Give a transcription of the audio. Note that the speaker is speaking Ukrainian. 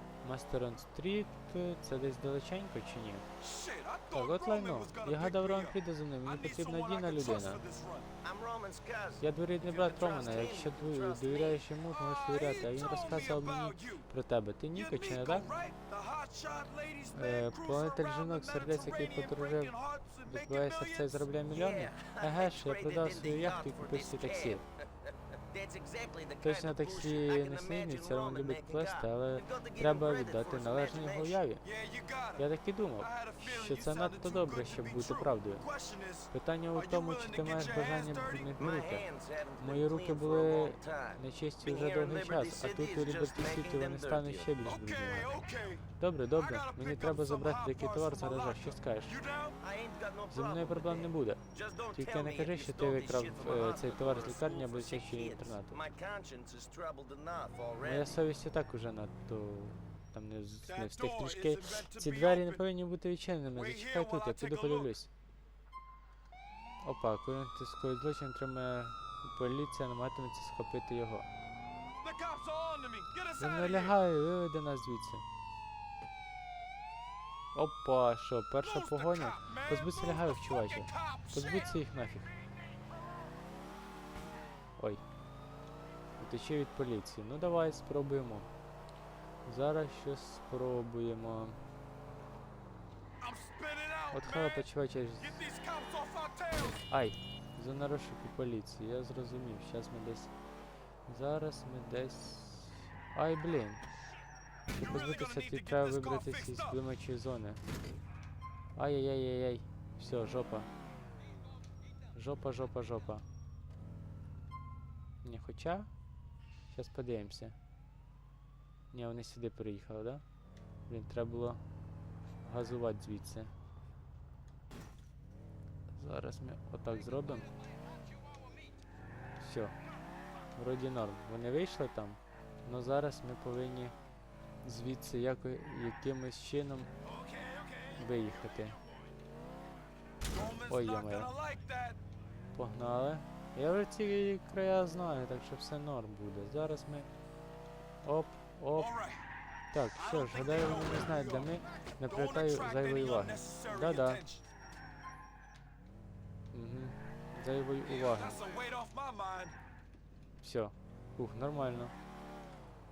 Мастерон Стріт, це десь далеченько чи ні? Так, от лайно. Я гадав, Роман прийде за мною, мені потрібна trust людина. Я you брат Романа, якщо довіряєш йому, то можеш довіряти. А він розказував мені про тебе. Ти Ніко чи не так? Е, планетель жінок, сердець, який making розбиває серця і заробляє мільйони? Еге ж, я продав свою яхту і купив this таксі. Cab. That's exactly the Хтось kind на of таксі bullshit I не can снідиться, imagine Роман любить плести, але треба віддати належне його уяві. Я так і думав, що це надто добре, щоб бути правдою. Питання у тому, чи ти маєш бажання бруднити Мої руки були нечисті вже довгий час, а тут у Ліберті Сіті вони стануть ще більш брудними. Добре, добре, мені треба забрати parts товар з гаража. Що скажеш? Зі мною проблем не буде. Тільки не кажи, що ти викрав е, цей товар з лікарні або sick дитячого kids. інтернату. My conscience is troubled enough Моя совість і так уже надто там не, не встиг трішки. Ці двері не повинні бути відчиненими. Зачекай тут, я піду подивлюсь. Опа, коли ти скоїть злочин, тримає поліція, намагатиметься схопити його. The cops are on to me. Get us Він out не of here. нас звідси. Опа, що, перша погоня? Позбудься Move чуваче. Позбудься їх нафіг. Ой. Утече від поліції. Ну давай спробуємо. Зараз щось спробуємо. От хай tails. Ай! Зона розшуку поліції, я зрозумів. Зараз ми десь. Зараз ми десь. Ай, блін. Щоб позбутися, тобі треба вибратися із блимачої зони. Ай-яй-яй-яй-яй. Все, жопа. Жопа, жопа, жопа. Ні, хоча. Зараз подивимося. Ні, вони сюди приїхали, да? Блін, треба було газувати звідси. Зараз ми отак зробимо. Все. Вроді норм. Вони вийшли там, але зараз ми повинні звідси яко, якимось чином виїхати. Ой, я Погнали. Я вже ці края знаю, так що все норм буде. Зараз ми. Оп, оп. Так, що ж, гадаю, вони не знають, де ми. Не привертаю зайвої уваги. Да-да. Угу. Зайвої уваги. Все. Ух, нормально.